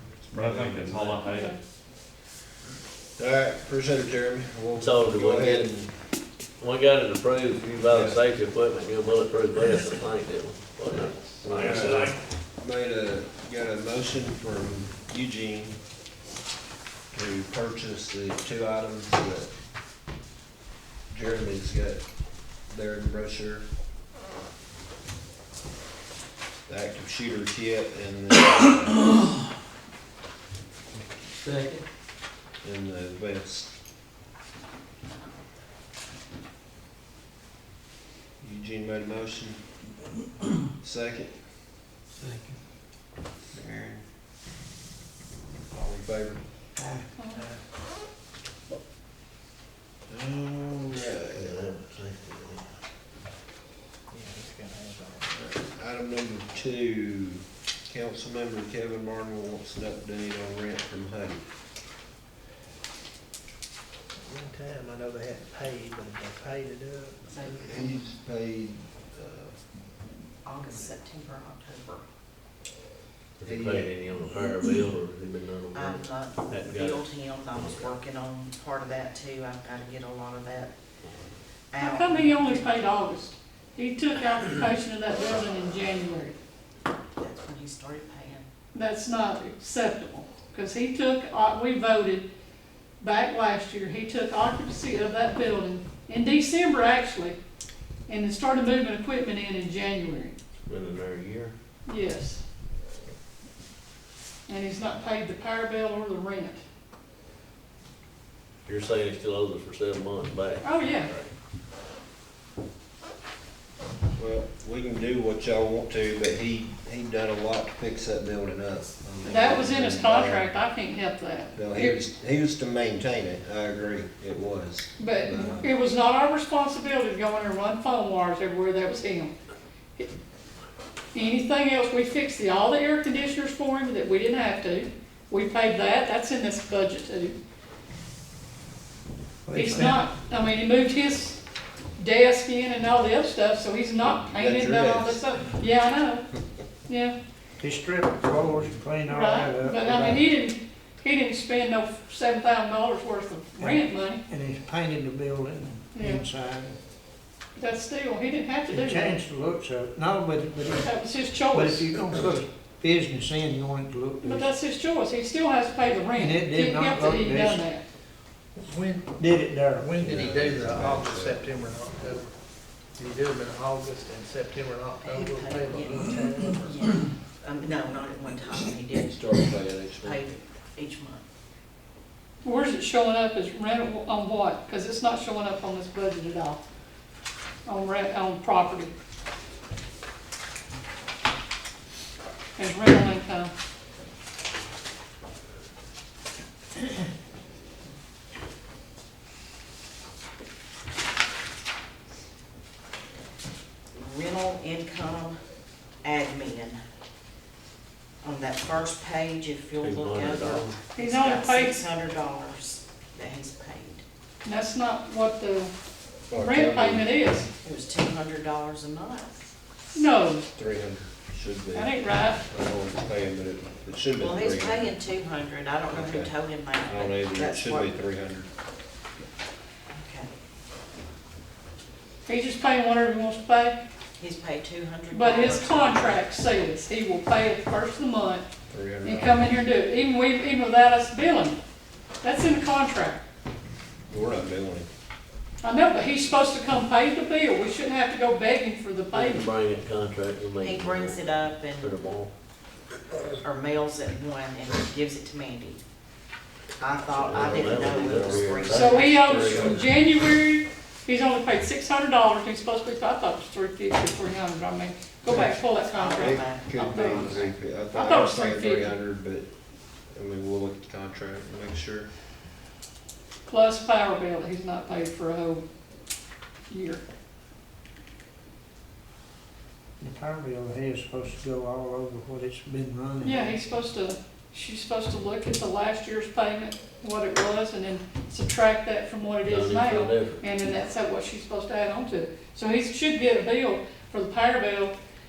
I think that's all I had. All right, appreciate it, Jeremy. We'll So do go we ahead get, and, we got it approved, you buy the Yeah. safety equipment, you a bulletproof vest, I think, didn't we? Wasn't it? Like I said, I made a, got a motion from Eugene to purchase the two items that Jeremy's got there in the brochure. The active shooter kit and the, uh, Second. and the vest. Eugene made a motion. Second. Second. Aaron. All in favor? Aye. Yeah, Alright, that was safety. item number two, council member Kevin Barnwell wants an update on rent from Huddy. One time, I know they hadn't paid, but they paid it up. He's paid, uh, August, September, October. Has he paid any on the fire bill, or has he been none of I've them? not That got it. billed him, I was working on part of that too, I've gotta get a lot of that How out. come he only paid August? He took occupation of that building in January. That's when he started paying. That's not acceptable, because he took, uh, we voted back last year, he took occupancy of that building in December, actually, and then started moving equipment in in January, Been in there a year? yes. And he's not paid the power bill or the rent. You're saying he still owes us for seven months back? Oh, yeah, well, we can do what y'all want to, but he, he done a lot to fix that building up. I mean, that was in his contract, I can't help that. No, he was, he was to maintain it, I agree, it was. But it was not our responsibility to go in there and run phone wires everywhere, that was him. Anything else, we fixed the, all the air conditioners for him that we didn't have to. We paid that, that's in this budget too. He's not, I mean, he moved his desk in and all the other stuff, so he's not That's painted your and all this desk. stuff. Yeah, I know, yeah, He stripped the floors and cleaned all right, that up. but I mean, he didn't, he didn't spend no seven thousand dollars worth of rent money. And he's painted the building Yeah. inside. That's still, he didn't have to do It that. changed the looks of it. No, but, but, it- That was his but choice. if you're gonna put business in, you want it to look But good. that's his choice, he still has to pay the rent. And it did He not kept it, he look done decent. that. When, Did it there. when did he do the August, September, and October? Did he do them in August and September and He October? Oh, Pay paid, them yeah, one time? yeah, um, no, not at one time, he He did started paying each pay month. each month. Where's it showing up as rent on what? Because it's not showing up on this budget at all, on rent, on property. As rental income. rental income admin. On that first page, if you'll Two look hundred over, dollars? He's it's only got paid, six hundred dollars that he's paid. that's not what the Or rent payment is. It was two hundred dollars a month. No, Three hundred, should be. that ain't right. I don't know what he's paying, but it, it should be Well, he's three hundred. paying two hundred, I don't know who Okay. told him I that, don't but either, it that's what. should be three hundred. Okay, He's just paying whatever he wants to pay, he's paid two hundred. but his contract says he will pay it first of the month Three hundred. and come in here and do it, even we, even without us billing. him. That's in the contract. We're not doing it. I know, but he's supposed to come pay the bill, we shouldn't have to go begging for the He can payment. bring that contract to me. He brings it up To the and, ball. or mails it one and gives it to Mandy. I thought, I Well, that didn't know would it be was very three. bad. So he owes from January, he's only paid six hundred dollars, he's supposed to be, I thought it was three fifty, three hundred, I mean, go back, pull that It contract. could be three fifty, I thought thought it I was was saying 350. three hundred, but, I mean, we'll look at the contract and make sure. Plus power bill that he's not paid for a whole year. The power bill here is supposed to go all over what it's been running. Yeah, he's supposed to, she's supposed to look at the last year's payment, what it was, and then subtract that from what it is Done it for now. different. And then that's how- what she's supposed to add on to. it. So he should get a bill for the power bill